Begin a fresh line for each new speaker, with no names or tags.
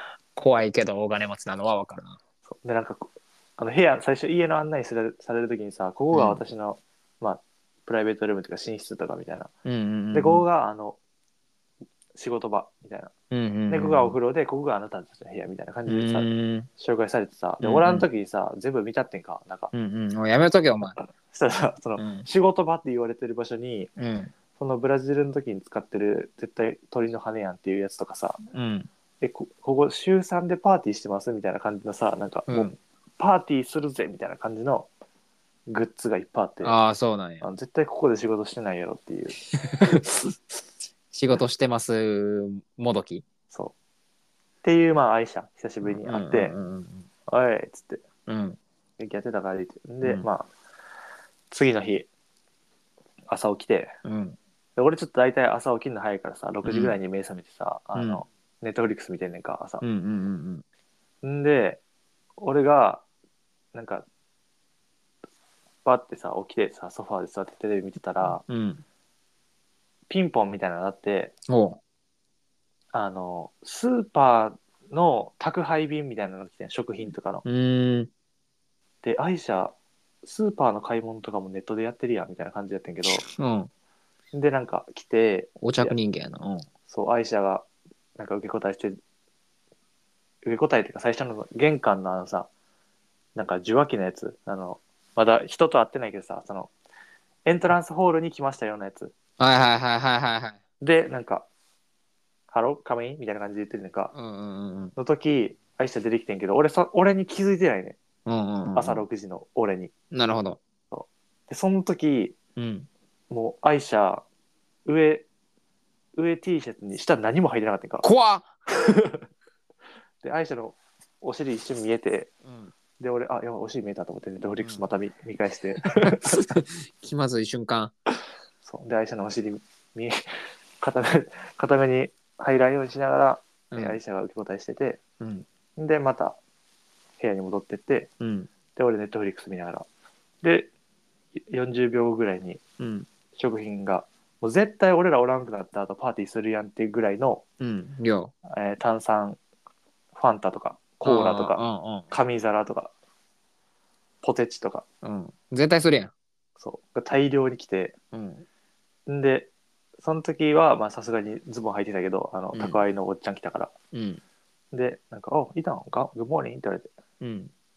怖いけど大金持ちなのはわかるな。
そうでなんかこあの部屋最初家の案内されされる時にさここが私の、まあプライベートルームとか寝室とかみたいな
うんうん、
でここがあの仕事場みたいな
うんうんうん、
でここがお風呂でここがあなたたちの部屋みたいな感じでさ、
うん
紹介されてさで
うん
おらん時にさ全部見たってんかなんか
うんうん。おいやめとけお前。
そしたらその、
うん。
仕事場って言われてる場所に
うん。
そのブラジルの時に使ってる絶対鳥の羽やんっていうやつとかさ
うん。
えこここ週3でパーティーしてますみたいな感じのさなんか
うん
もうパーティーするぜみたいな感じのグッズがいっぱいあって、
ああ、そうなんや。
あ絶対ここで仕事してないやろっていう
仕事してます、もどき。
そうっていうまあ愛車久しぶりに会って
うんうん
「おい」っつって
うんうん。
元気やってたから歩いてで、
うん
まあ次の日朝起きて
うんうん。
で俺ちょっと大体朝起きるの早いからさ6時ぐらいに目覚めてさ、
ん
あのネットフリックス見てんねんか朝
うんう、んうん
ん、で俺がなんかバッてさ起きてさソファーで座ってテレビ見てたら、
うん。うん。
ピンポンみたいなのがあって
おう。
あのスーパーの宅配便みたいなのが来てん食品とかの
うーん。
で愛車スーパーの買い物とかもネットでやってるやんみたいな感じやってんけど
うん。
でなんか来て
お着人間やな。うん。
そう愛車がなんか受け答えして受け答えっていうか最初の玄関のあのさなんか受話器のやつあのまだ人と会ってないけどさそのエントランスホールに来ましたようなやつ
はいはいはいはいはいはい。
でなんか「ハローカミン?」みたいな感じで言ってるのか
うんうんうん
の時愛車出てきてんけど俺さ俺に気づいてないね
うんうんうん。
朝。6時の俺に
なるほど。
でその時
うん。
もう愛車上上 T シャツに下何も履いてなかったんか
怖っ
で愛車のお尻一瞬見えて
うん。
で、俺、あ、やばい、お尻見えたと思って、ネットフリックスまた見,、見返して、
気まずい瞬間。
そう。で、愛車のお尻見、 片目、片目に入らんようにしながら、
う
で
ん
愛車が受け答えしてて、
うん。
で、また部屋に戻ってって、
うん。
で、俺、ネットフリックス見ながら。で、40秒後ぐらいに
うん。
食品が、もう絶対俺らおらんくなった後パーティーするやんっていうぐらいの、
うん。量。
えー炭酸、ファンタとか、コーラとか、
か。
紙皿とか、ポテチとか、
うんうん。うん。絶対それやん。
そう、が大量に来て、
うん。
んでその時はまあさすがにズボン履いてたけどあの
うん
宅配のおっちゃん来たから、
うん。
でなんか「おいたんかグッモーニング」って言われて
うん。